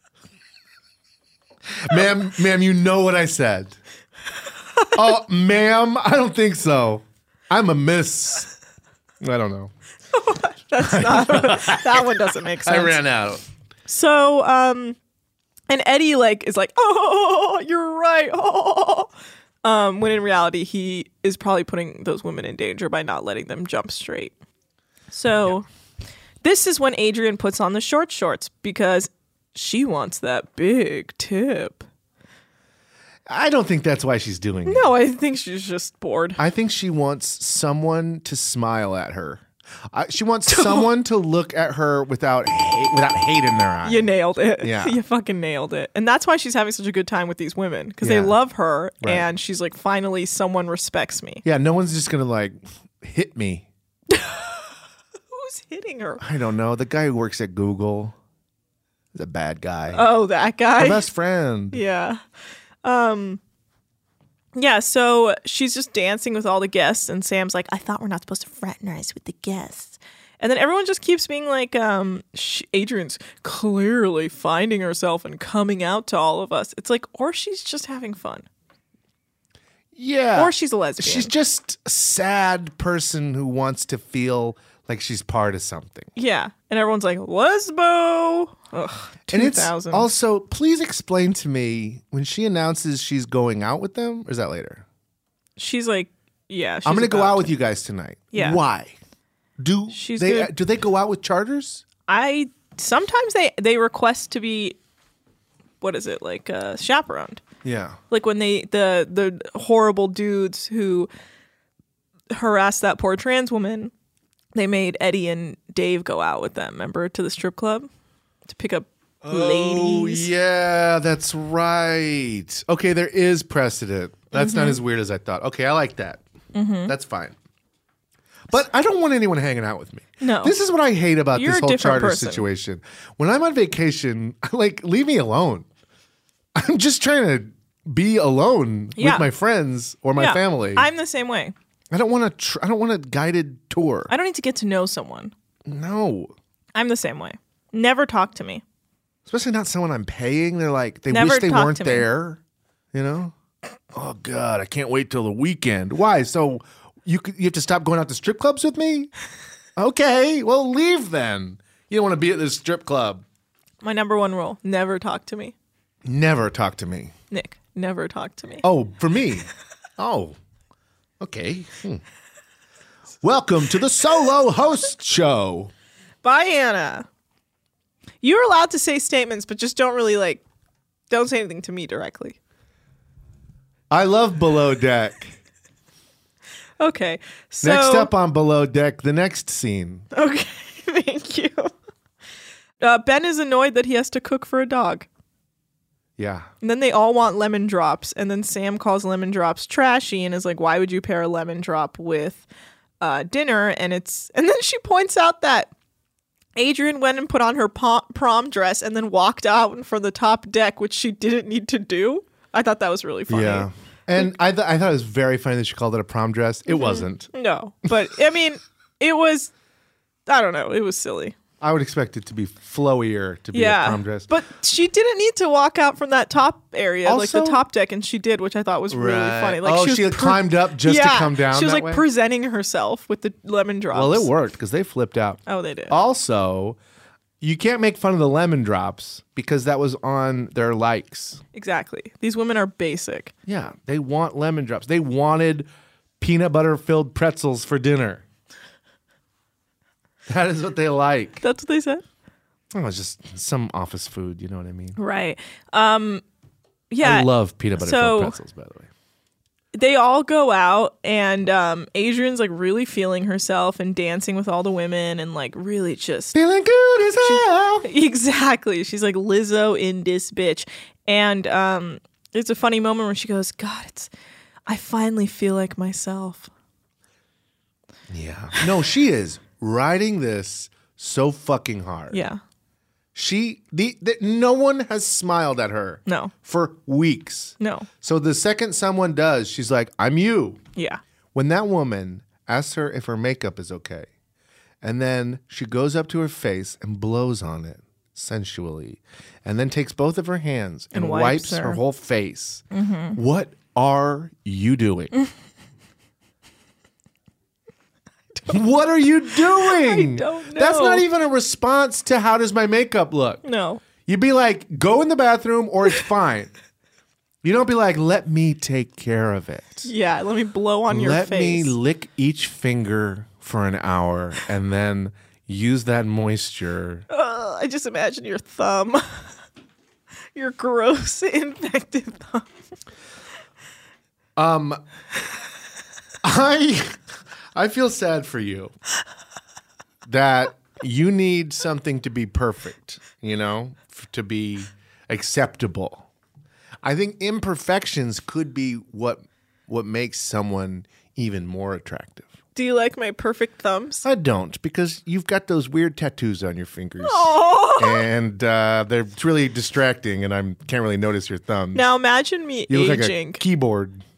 ma'am, ma'am, you know what I said. Oh, ma'am, I don't think so. I'm a miss. I don't know. That's not that one doesn't make sense. out. So, um, And Eddie like is like, "Oh, you're right." Oh. Um, when in reality, he is probably putting those women in danger by not letting them jump straight. So, this is when Adrian puts on the short shorts because she wants that big tip. I don't think that's why she's doing it. No, I think she's just bored. I think she wants someone to smile at her. I, she wants someone to look at her without hate, without hate in their eye. You nailed it. Yeah. you fucking nailed it. And that's why she's having such a good time with these women because Yeah. they love her Right. and she's like, finally, someone respects me. Yeah, no one's just gonna like hit me. Who's hitting her? I don't know. The guy who works at Google is a bad guy. Oh, that guy. My best friend. Yeah. Um Yeah, so she's just dancing with all the guests and Sam's like, "I thought we're not supposed to fraternize with the guests." And then everyone just keeps being like, um, sh- Adrian's clearly finding herself and coming out to all of us. It's like, or she's just having fun. Yeah. Or she's a lesbian. She's just a sad person who wants to feel like she's part of something. Yeah. And everyone's like, Lesbo. Ugh, And it's 2000. also, please explain to me when she announces she's going out with them, or is that later? she's like, yeah. She's I'm going to go about out to. with you guys tonight. Yeah. Why? Do She's they gonna- do they go out with charters? I sometimes they they request to be what is it like uh chaperoned Yeah. like when they the the horrible dudes who harassed that poor trans woman they made Eddie and Dave go out with them remember to the strip club to pick up Oh ladies yeah, that's right. Okay, there is precedent. That's not Mhm. as weird as I thought. Okay, I like that. Mhm. That's fine. But I don't want anyone hanging out with me. No. This is what I hate about You're this a whole different charter person. situation. When I'm on vacation, like leave me alone. I'm just trying to be alone Yeah. with my friends or my Yeah, family. I'm the same way I don't want to tr- I don't want a guided tour. I don't need to get to know someone no. I'm the same way never talk to me especially not someone I'm paying. They're like they Never wish they talk weren't to me. there. You know? Oh God, I can't wait till the weekend. Why? So you could, you have to stop going out to strip clubs with me? Okay, well leave then. You don't want to be at this strip club. my number one rule never talk to me Never talk to me. Nick never talk to me Oh, for me. oh, okay. Hmm. Welcome to the solo host show. Bye, Anna. You're allowed to say statements, but just don't really like, don't say anything to me directly. I love Below Deck. Okay. So, next up on Below Deck, the next scene. Okay. Thank you. Uh, ben is annoyed that he has to cook for a dog. Yeah. And then they all want lemon drops. And then Sam calls lemon drops trashy and is like, why would you pair a lemon drop with uh, dinner? And it's, and then she points out that Adrian went and put on her pom- prom dress and then walked out from the top deck, which she didn't need to do. I thought that was really funny. Yeah. And I, th- I thought it was very funny that she called it a prom dress. Mm-hmm. It wasn't. No, but I mean, it was, I don't know, it was silly. I would expect it to be flowier to be a prom dress. But she didn't need to walk out from that top area, like Also- the top deck, and she did, which I thought was really Right. funny. Like Oh, was she had climbed up just to Yeah, come down She was that like way? presenting herself with the lemon drops. well, it worked because they flipped out. Oh, they did. Also, you can't make fun of the lemon drops because that was on their likes. Exactly. These women are basic. Yeah. They want lemon drops. They wanted peanut butter filled pretzels for dinner. That is what they like. That's what they said. Oh, it's just some office food. You know what I mean? Right. Um. Yeah. I love peanut butter so filled pretzels, by the way. They all go out, and um, Adrian's like really feeling herself and dancing with all the women, and like really just feeling good as hell. exactly. She's like Lizzo in this bitch, and um, it's a funny moment where she goes, "God, it's I finally feel like myself." Yeah. No, she is riding this so fucking hard. Yeah. She the, the no one has smiled at her. No. For weeks. No. So the second someone does, she's like, "I'm you." Yeah. When that woman asks her if her makeup is okay, and then she goes up to her face and blows on it sensually, and then takes both of her hands and, And wipes wipes her her. whole face. Mhm. What are you doing? What are you doing? I don't That's know. not even a response to how does my makeup look. No. You'd be like, go in the bathroom or it's fine. You don't be like, let me take care of it. Yeah, let me blow on your let face. me lick each finger for an hour and then use that moisture. Ugh, I just imagine your thumb. your gross, infected thumb. Um I I feel sad for you that you need something to be perfect, you know, f- to be acceptable. I think imperfections could be what what makes someone even more attractive. Do you like my perfect thumbs? I don't because you've got those weird tattoos on your fingers. Aw. And uh, they're it's really distracting, and I can't really notice your thumbs. Now imagine me you look aging. like a keyboard.